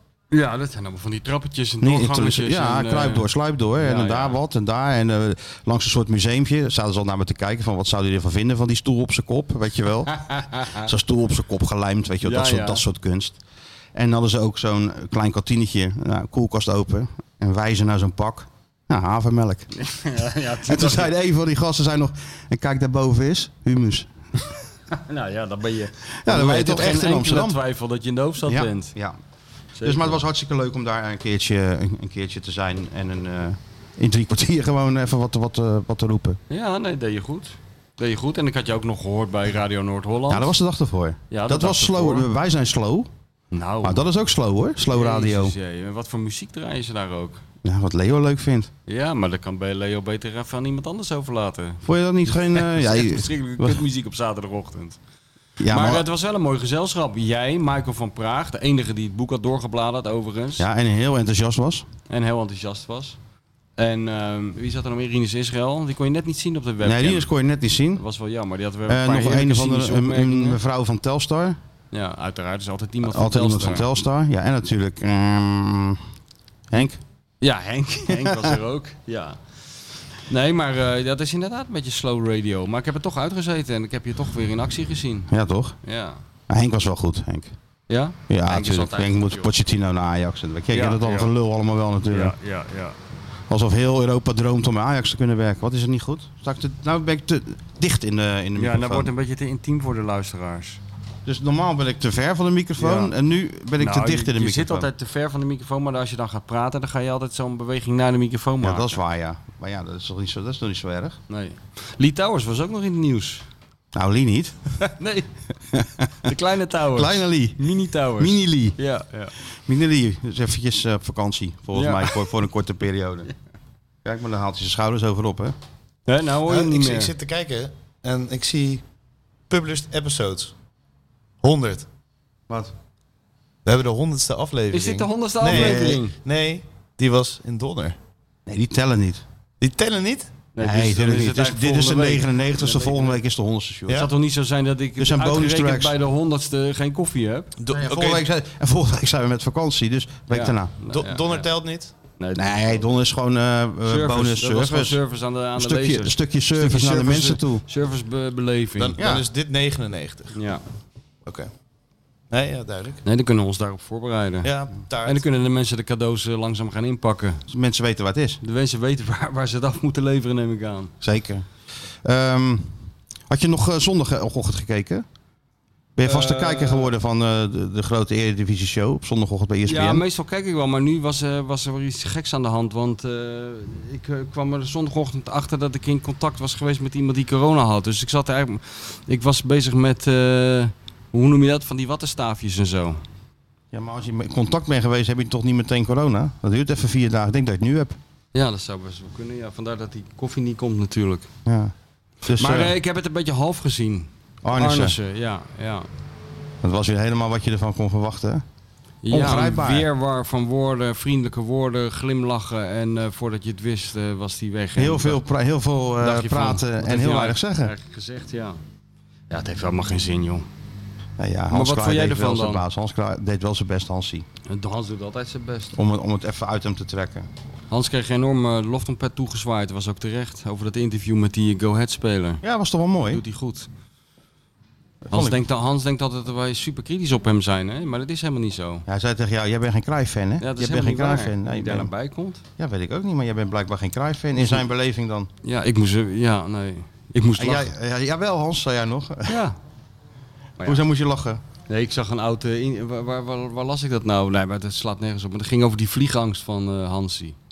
Ja, dat zijn allemaal van die trappetjes en Nee, doorgangetjes. ja, en, eh, kruip door, sluip door. en ja, dan daar ja. wat en daar. En eh, langs een soort museumpje zaten ze al naar me te kijken van, wat zouden jullie ervan vinden van die stoel op zijn kop, weet je wel? Zo'n stoel op zijn kop gelijmd, weet je wel, Ja, dat, soort, ja. dat soort kunst. En hadden ze ook zo'n klein kantinetje, nou, koelkast open. En wijzen naar zo'n pak. Nou, havermelk. ja, ja, En toen zei een van die gasten zei nog, en kijk daarboven is, humus. Nou ja, dan ben je... ben je weet toch echt in Amsterdam. twijfel dat je in de hoofdstad ja, bent. ja. Dus, maar het was hartstikke leuk om daar een keertje, een, een keertje te zijn. En een, eh, in drie kwartier gewoon even wat, wat, eh, wat te roepen. Ja, nee, deed je goed. Deed je goed. En ik had je ook nog gehoord bij Radio Noord-Holland. Ja, dat was de dag ervoor. Ja, dat de dag was slow. ervoor. Wij zijn slow. Nou, Maar dat is ook slow hoor. Slow radio. Jezus, jee. En Wat voor muziek draaien ze daar ook? Ja, wat Leo leuk vindt. Ja, maar dat kan bij Leo beter even aan iemand anders overlaten. Vond je dat niet geen... eh, ja, Ja, je- verschrikkelijke kutmuziek op zaterdagochtend. ja, maar, maar, het was wel een mooi gezelschap. Jij, Michael van Praag, de enige die het boek had doorgebladerd overigens. ja, en heel enthousiast was. En heel enthousiast was. En ehm, wie zat er nog meer? Rinus Israël. Die kon je net niet zien op de webcam. Nee, die is kon je net niet zien. Dat was wel jammer. Die had weer een Eh paar nog een heerlijke of andere cynische een, een opmerkingen. mevrouw van Telstar. Ja, uiteraard. is altijd iemand van Altijd iemand van Telstar. Telstar. Ja, en natuurlijk ehm, Henk. Ja, Henk. Henk was er ook. Ja. Nee, maar eh, dat is inderdaad een beetje slow radio. Maar ik heb het toch uitgezeten en ik heb je toch weer in actie gezien. Ja, toch? Ja. Maar Henk was wel goed, Henk. Ja? Ja, is natuurlijk. altijd Henk goed, moet joh. Pochettino naar Ajax. En Kijk, Ja, dat al ja. gelul allemaal wel natuurlijk. ja, ja. Alsof heel Europa droomt om bij Ajax te kunnen werken. Wat is er niet goed? Sta ik te- nou ben ik te dicht in de, in de Ja, microfoon. en dat wordt een beetje te intiem voor de luisteraars. Dus normaal ben ik te ver van de microfoon Ja. en nu ben ik Nou, te dicht je- in de microfoon. Je zit altijd te ver van de microfoon, maar als je dan gaat praten, dan ga je altijd zo'n beweging naar de microfoon maken. Ja, dat is waar, ja. Maar ja, dat is toch niet zo, dat is toch niet zo erg? Nee. Lee Towers was ook nog in het nieuws. Nou, Lee niet. nee. De kleine Towers. Kleine Lee. Mini Towers. Mini Lee. Ja, ja. Mini Lee is eventjes eh, op vakantie, volgens Ja. mij, voor, voor een korte periode. Kijk, maar dan haalt hij zijn schouders over op, hè? Hè, nou hoor je hem ik, niet zie- meer. ik zit te kijken en ik zie published episodes. 100. Wat? We hebben de honderdste aflevering. Is dit de honderdste Nee, aflevering? Nee, die was in Donner. Nee, die tellen niet. Die tellen niet? Nee, dus dan natuurlijk is niet. het Dus eigenlijk dit is de volgende week. 99ste, volgende week is de 100ste show. Het Ja. zal toch niet zo zijn dat ik Er zijn bonus uitgerekend tracks. bij de honderdste geen koffie heb? Do- Nee, oké, volgende week zijn, en volgende week zijn we met vakantie, dus week Ja. daarna. Nou, Do- ja, Donner ja. telt niet. Nee, Nee, Don is gewoon eh, eh, service. bonus Dat was gewoon service. service aan de, aan Een de stukje, lezer. een stukje service naar de mensen toe. Servicebeleving. Dan, Ja. dan is dit 99. Ja. Oké. Nee, ja, duidelijk. Nee, dan kunnen we ons daarop voorbereiden. Ja, taart. En dan kunnen de mensen de cadeaus eh, langzaam gaan inpakken. Dus mensen weten waar het is. De mensen weten waar, waar ze het af moeten leveren, neem ik aan. Zeker. Ehm, Had je nog eh, zondagochtend gekeken? Ben je vaste Eh, kijker geworden van eh, de, de grote Eredivisie Show op zondagochtend bij E ESPN? Ja, meestal kijk ik wel, maar nu was, eh, was er weer iets geks aan de hand. Want eh, ik eh, kwam er zondagochtend achter dat ik in contact was geweest met iemand die corona had. Dus ik zat er eigenlijk. Ik was bezig met. eh, hoe noem je dat? Van die wattenstaafjes en zo. Ja, maar als je in contact bent geweest, heb je toch niet meteen corona? Dat duurt even vier dagen. Ik denk dat je het nu hebt. Ja, dat zou best wel kunnen. Ja, vandaar dat die koffie niet komt natuurlijk. Ja. Dus Maar eh, eh, ik heb het een beetje half gezien. Arnissen, ja. ja. dat was weer helemaal wat je ervan kon verwachten. hè? Ja, een Ongrijpbaar. weerwar van woorden, vriendelijke woorden, glimlachen. En eh, voordat je het wist, eh, was die weg. Heel En veel, pra- heel veel eh, dacht je van, wat praten en heeft hij heel nou weinig zeggen. Eigenlijk gezegd, ja. Ja, het heeft helemaal geen zin, joh. Nou ja, Hans wat Kraaij vond jij deed ervan wel zijn dan? baas. Hans Kraaij deed wel zijn best, Hansie. De Hans doet altijd zijn best. Om het, om het even uit hem te trekken. Hans kreeg eh, een enorme loftompet toegezwaaid. Was ook terecht over dat interview met die eh, Go Ahead speler. Ja, was toch wel mooi? Doet hij goed. Vond Hans ik. denkt, al- Hans denkt altijd dat wij super kritisch op hem zijn, hè? maar dat is helemaal niet zo. Hij zei tegen jou, jij bent geen Cruijff-fan, hè? Ja, dat jij is bent helemaal geen niet waar. Cruijff-fan. Nee, Die je daar bent- naar bij komt. Ja, weet ik ook niet, maar jij bent blijkbaar geen Cruijff-fan. In zijn beleving dan. Ja, ik moest... eh, Ja, nee. Ik moest En jij, lachen. ja, jawel, Hans, zei jij nog. Ja. ja. Hoezo moest je lachen? Nee, ik zag een oud... eh, in- waar, waar, waar, waar las ik dat nou? Nee, maar dat slaat nergens op. Maar dat ging over die vliegangst van eh, Hansi.